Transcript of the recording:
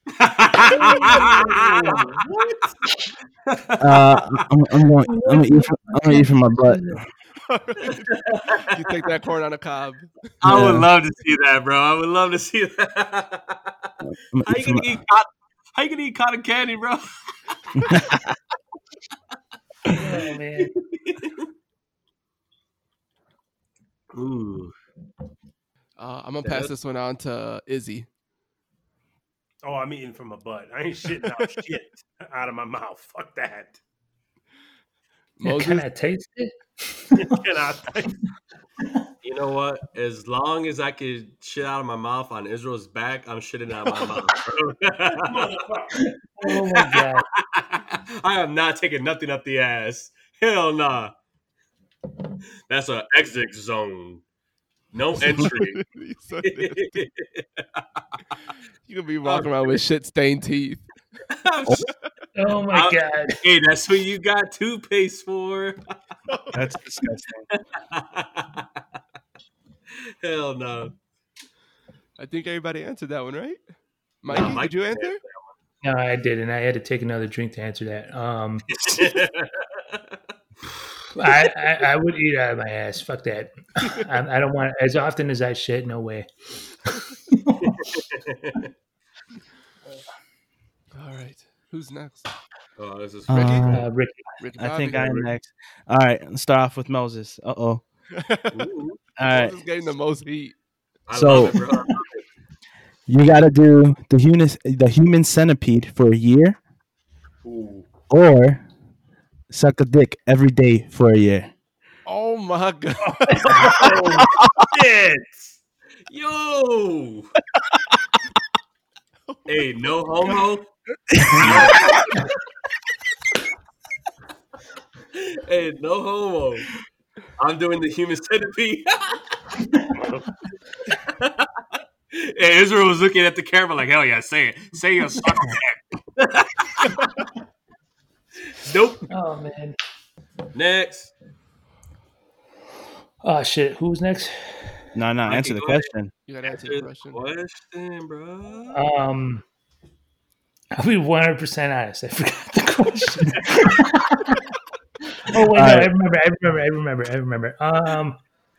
Uh, I'm, I'm, going, I'm, gonna eat from, I'm gonna eat from my butt. you take that corn on a cob. I would Yeah. love to see that, bro. I would love to see that. I'm How you gonna eat from gonna my, eat cotton? How you gonna eat cotton candy, bro? Oh, man. Ooh, Uh, I'm gonna pass this one on to Izzy. Oh, I'm eating from my butt. I ain't shitting out shit out of my mouth. Fuck that. Moses, Can I taste it? Can I taste- you know what? As long as I could shit out of my mouth on Israel's back, I'm shitting out my mouth. bro. Oh, my God. I am not taking nothing up the ass. Hell nah. That's an exit zone. No entry. You son of a- you gonna be walking around with shit stained teeth. Oh, my I'll- God. hey, that's what you got toothpaste for. that's disgusting. Hell no. I think everybody answered that one, right? Mikey, Mike did you did. answer? No, I didn't. I had to take another drink to answer that. Um, I, I, I would eat out of my ass. Fuck that. I, I don't want as often as I shit. No way. All right. Who's next? oh, this is Uh, Ricky? Uh, Ricky, Ricky I think Bobby. I'm next. All right, let's start off with Moses. Uh oh. All right. Moses is getting the most heat. I So- love it, bro. You gotta do the human the human centipede for a year, Ooh. or suck a dick every day for a year. Oh my god. Oh, shit. Yo. hey, no homo. hey, no homo. I'm doing the human centipede. hey, Israel was looking at the camera like, hell yeah, say it. Say you're sucking dick." nope. Oh man. Next. Oh shit. Who's next? No, no, Mikey, answer the go ahead. question. You gotta answer the Answer the question. Oh, question, bro. Um, I'll be one hundred percent honest. I forgot the question. oh wait, no, I Alright. remember. I remember. I remember. I remember. Um,